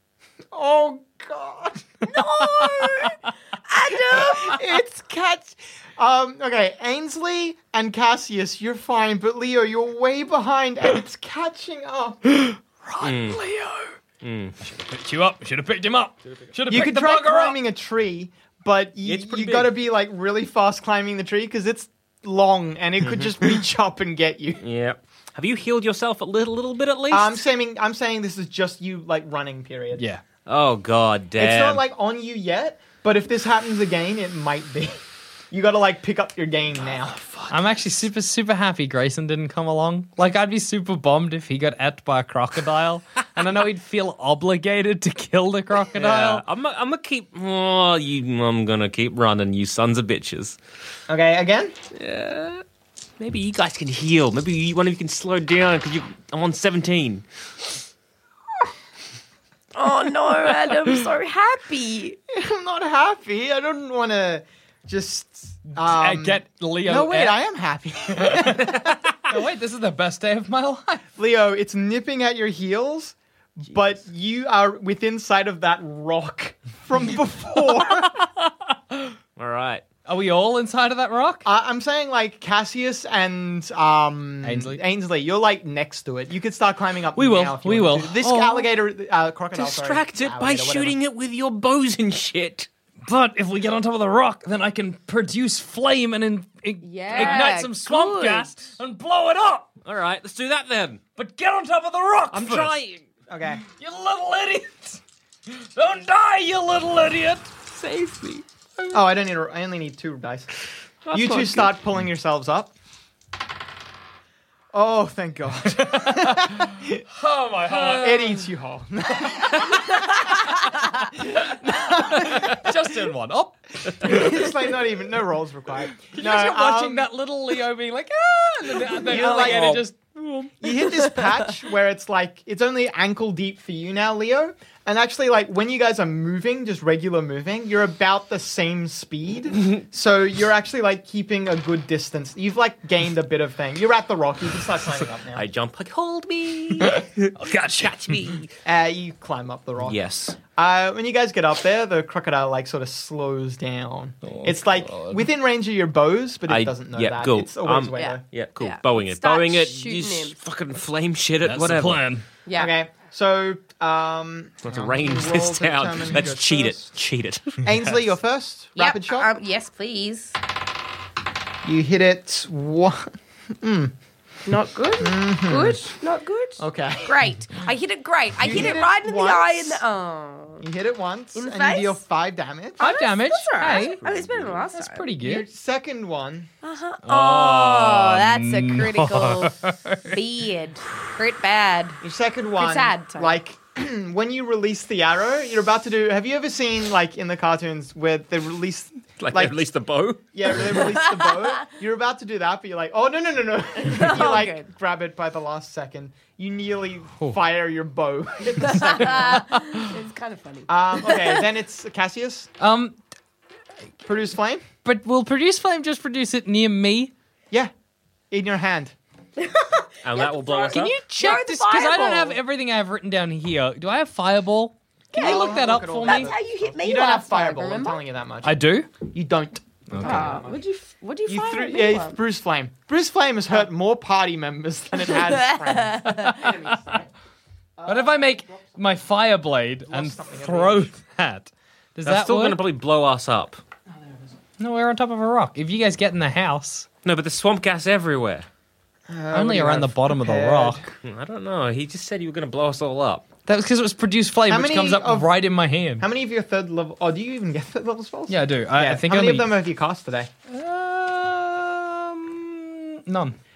oh god. Adam! It's catch um, okay, Ainsley and Cassius, you're fine, but Leo, you're way behind and it's catching up. Mm. Picked you up. Should have picked him up. Should have You picked could the try bugger up. climbing a tree, but you, It's pretty you gotta big. be like really fast climbing the tree because it's long and it could just reach up and get you. yeah. Have you healed yourself a little, little bit at least? Um, I'm saying I'm saying this is just you like running period. Yeah. oh god damn! It's not like on you yet, but if this happens again, it might be. You gotta like pick up your game now. I'm actually super, super happy Grayson didn't come along. Like, I'd be super bummed if he got ate by a crocodile. and I know he'd feel obligated to kill the crocodile. Yeah, I'm gonna I'm gonna keep. Oh, you! I'm gonna keep running, you sons of bitches. Okay, again? Maybe you guys can heal. Maybe you, one of you can slow down because I'm on 17. Oh no, Adam, I'm so happy. I'm not happy. I don't wanna just I um, get E Leo. No wait, ate. I am happy. No, wait, this is the best day of my life. Leo, it's nipping at your heels, but you are within sight of that rock from before. I, All right. Are we all inside of that rock? I'm saying like Cassius and um Ainsley. Ainsley, you're like next to it. You could start climbing up. We will, now if you we wanted will. to. This Oh. alligator, uh, crocodile. sorry. Distract it by Alligator, whatever. shooting it with your bows and shit. But if we get on top of the rock, then I can produce flame and in- ig- Yeah, ignite some swamp good. gas and blow it up. All right, let's do that then. But get on top of the rock. I'm first. trying. Okay. You little idiot. Don't die, you little idiot. Save me. Oh, I don't need. I only need two dice. you not two good. start pulling yourselves up. Oh, thank God! Oh my heart. it eats you whole. Just turn one Oh, up. it's like not even no rolls required. No, Imagine watching um, that little Leo being like, ah, and then the, the You're like- alligator just. you hit this patch where it's like it's only ankle deep for you now, Leo. And actually, like when you guys are moving, just regular moving, you're about the same speed. so you're actually like keeping a good distance. You've like gained a bit of thing. You're at the rock. You can start climbing up now. I jump like, hold me. oh, gotcha. Catch me. Uh, you climb up the rock. Yes. Uh, when you guys get up there, the crocodile like sort of slows down. it's like within range of your bows, but it Oh, I- doesn't know yeah, that. cool. It's always Um, way Yeah. there. Yeah, cool. Yeah. Bowing it. Start Bowing it. shooting You s- him. fucking flame shit it. That's whatever. the plan. Yeah. Okay, so um, To range Roll this down. determine who Let's goes cheat it. first. Cheat it. Ainsley, you're first. Yep, Rapid shot. Um, yes, please. you hit it. One. Hmm. Mm-hmm. Not good. Good. Not good. Okay. Great. I hit it great. I hit, hit it it right in once. the eye and the. Oh. You hit it once, In the and face? you deal five damage. Five damage. That's all right. Hey, Oh, it's better than last that's time. pretty Your good. second one. Oh, that's a critical beard. Crit bad. Your second one. sad, sorry. like when you release the arrow, you're about to do. Have you ever seen like in the cartoons where they release like, Like- at least the bow. Yeah, they release the bow. You're about to do that, but you're like, oh no no no no! you like Oh, good. grab it by the last second. You nearly fire your bow. at the second- It's kind of funny. um, okay, then it's Cassius. Uh, Um, Produce flame. but will produce flame just produce it near me? Yeah, in your hand. And that will blow us Can up. you check Throw the this? Because I don't fireball. have everything I have written down here. Do I have fireball? Can you I'll look that look up at for all me? that. How you hit me You don't have last time, fireball. I'm remember? telling you that much. I do. You don't. Ah, what'd you? What'd you, You find? threw, at me yeah, once? Bruce Flame. Bruce Flame has hurt more party members than it has friends. But if I make my fire blade and something at throw that, That's does that still work? going to probably blow us up. No, we're on top of a rock. If you guys get in the house, No, but the swamp gas everywhere. only around the bottom of the Uh, prepared? rock. I don't know. He just said you were going to blow us all up. That was because it was produced flame, How which many comes up of- right in my hand. How many of your third level? Oh, do you even get third level spells? yeah, I do. I, Yeah, I think How many only of them have you cast today? um, none.